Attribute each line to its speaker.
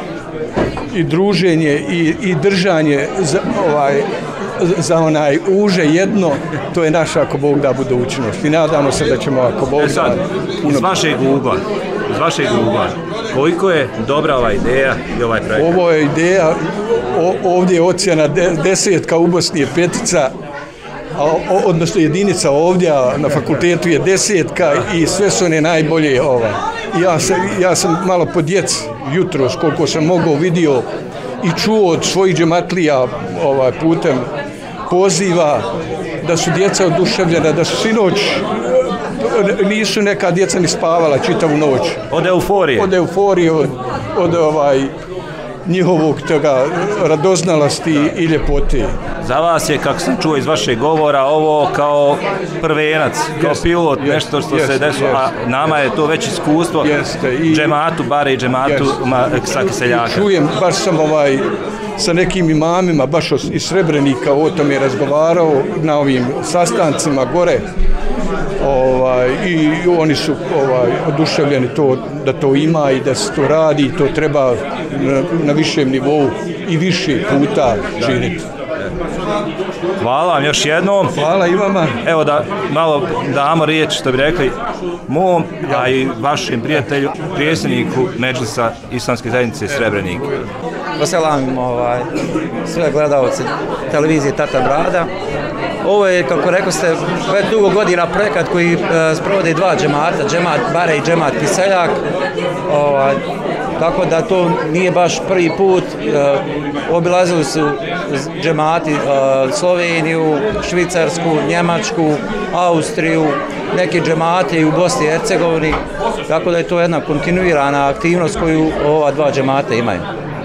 Speaker 1: i druženje i, i držanje za, ovaj, za onaj uže jedno, to je naša ako Bog da budućnost. I nadamo se da ćemo ako Bog
Speaker 2: E sad,
Speaker 1: da
Speaker 2: iz vašeg ugla, iz vašeg ugla, koliko je dobra ova ideja i ovaj projekt?
Speaker 1: Ovo je ideja, o, ovdje je ocjena de, desetka, u Bosni je petica, a, o, odnosno jedinica ovdje na fakultetu je desetka i sve su one najbolje ovaj. Ja, sam, ja sam malo po djec jutros koliko sam mogao vidio i čuo od svojih džematlija ovaj, putem poziva da su djeca oduševljena, da su sinoć nisu neka djeca ni spavala čitavu noć.
Speaker 2: Od euforije?
Speaker 1: Od euforije, od, od ovaj, njihovog toga radoznalosti i ljepote.
Speaker 2: Za vas je, kako sam čuo iz vašeg govora, ovo kao prvenac, kao
Speaker 1: Jest,
Speaker 2: pilot,
Speaker 1: jest,
Speaker 2: nešto što
Speaker 1: jest,
Speaker 2: se desilo,
Speaker 1: jest.
Speaker 2: a nama je to već iskustvo,
Speaker 1: Jeste, i-
Speaker 2: džematu, bare i džematu
Speaker 1: Jest.
Speaker 2: ma, seljaka.
Speaker 1: Čujem, baš sam ovaj, sa nekim imamima, baš iz Srebrenika o tome razgovarao na ovim sastancima gore. Ovaj, I oni su ovaj, oduševljeni to, da to ima i da se to radi i to treba na, na višem nivou i više puta činiti.
Speaker 2: Hvala vam još jednom.
Speaker 1: Hvala i vama.
Speaker 2: Evo da malo damo riječ, što bi rekli, mom, a i vašem prijatelju, prijesedniku Međlisa Islamske zajednice Srebrenik.
Speaker 3: Poselam ovaj, sve gledalce televizije Tata Brada. Ovo je, kako rekao ste, već dugo godina projekat koji e, sprovode dva džemata, džemat Bare i džemat Kiseljak. Ovaj, tako da to nije baš prvi put. E, obilazili su džemati e, Sloveniju, Švicarsku, Njemačku, Austriju, neke džemate i u Bosni i Hercegovini. Tako da je to jedna kontinuirana aktivnost koju ova dva džemata imaju.